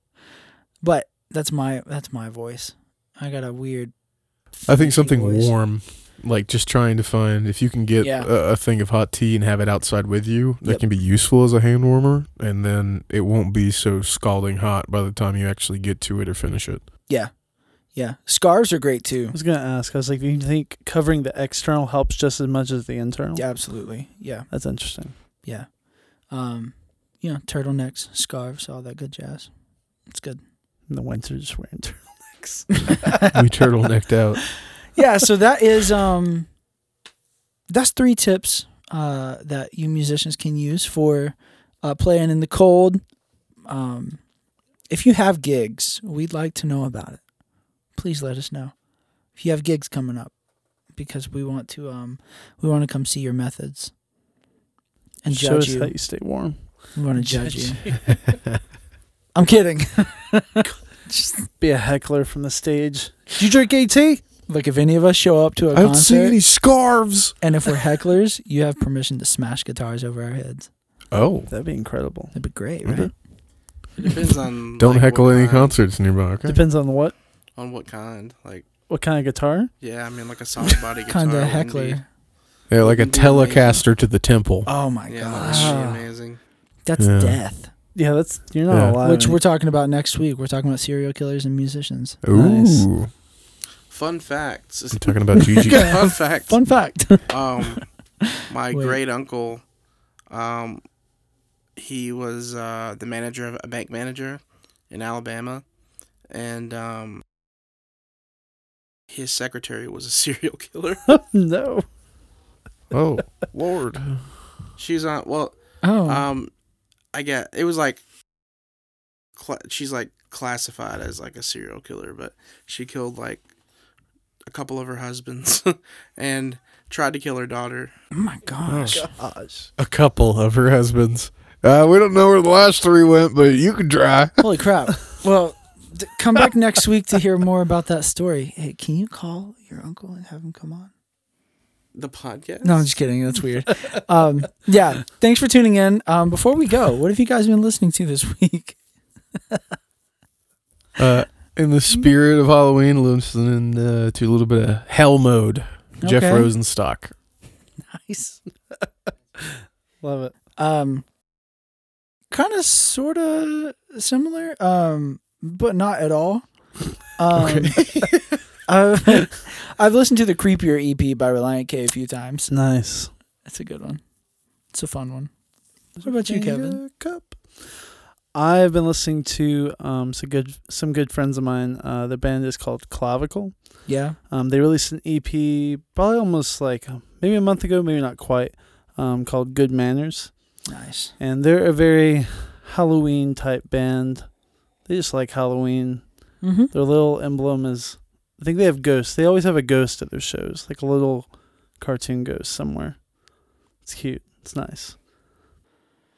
But That's my that's my voice. I got a weird. I think something voice. warm, like just trying to find if you can get Yeah. a, a thing of hot tea and have it outside with you, that Yep. can be useful as a hand warmer, and then it won't be so scalding hot by the time you actually get to it or finish it. Yeah, yeah. Scarves are great too. I was gonna ask. I was like, do you think covering the external helps just as much as the internal? Yeah, absolutely. Yeah, That's interesting. yeah. Um, you know, turtlenecks, scarves, all that good jazz. It's good. In the winter, just wearing turtlenecks. we turtlenecked out. yeah, so that is um that's three tips uh that you musicians can use for uh playing in the cold. Um if you have gigs, we'd like to know about it. Please let us know. If you have gigs coming up because we want to um we want to come see your methods and Show judge us you. how you stay warm. We want to judge you. I'm kidding. Just Be a heckler from the stage. Did you drink AT? like if any of us show up to a I concert, don't see any scarves. and if we're hecklers, you have permission to smash guitars over our heads. Oh, That'd be incredible. That'd be great, Okay. right? It depends on. don't like, heckle any kind, concerts nearby. Okay. Depends on what On what kind? Like, what kind of guitar. yeah, I mean, like a solid body guitar. Kind of heckler. be- Yeah, like a Wouldn't be amazing. Telecaster to the temple. Oh my Yeah, that would gosh. amazing. That's Yeah. death. Yeah, that's you're not Yeah. alive. Which we're talking about next week. We're talking about serial killers and musicians. Nice. Ooh, Fun facts. I'm talking about Gigi. Fun fact. Fun fact. Um, my Wait. great uncle, um, he was uh, the manager of a bank manager in Alabama, and um, his secretary was a serial killer. no. oh, Lord. She's on. Well, Oh. um, I get it was like, cla she's like classified as like a serial killer, but she killed like a couple of her husbands and tried to kill her daughter. oh my gosh. Gosh. A couple of her husbands. Uh, we don't know where the last three went, but you can try. Holy crap. Well, d- come back next week to hear more about that story. Hey, can you call your uncle and have him come on? The podcast. No, I'm just kidding. That's weird. Um, yeah. Thanks for tuning in. Um, before we go, what have you guys been listening to this week? Uh, in the spirit of Halloween, listening uh, to a little bit of Hell Mode. Jeff Rosenstock. Nice. Love it. Um, kind of, sort of similar, um, but not at all. Um, I've, I've listened to the Creepier EP by Relient K a few times. Nice. That's a good one. It's a fun one. What about you, Kevin? Cup. I've been listening to um some good some good friends of mine. Uh, the band is called Clavicle. Yeah. Um, they released an EP probably almost like uh, maybe a month ago, maybe not quite. Um, called Good Manners, Nice. and they're a very Halloween type band. They just like Halloween. Mm-hmm. Their little emblem is, I think they have ghosts. They always have a ghost at their shows, like a little cartoon ghost somewhere. It's cute. It's nice.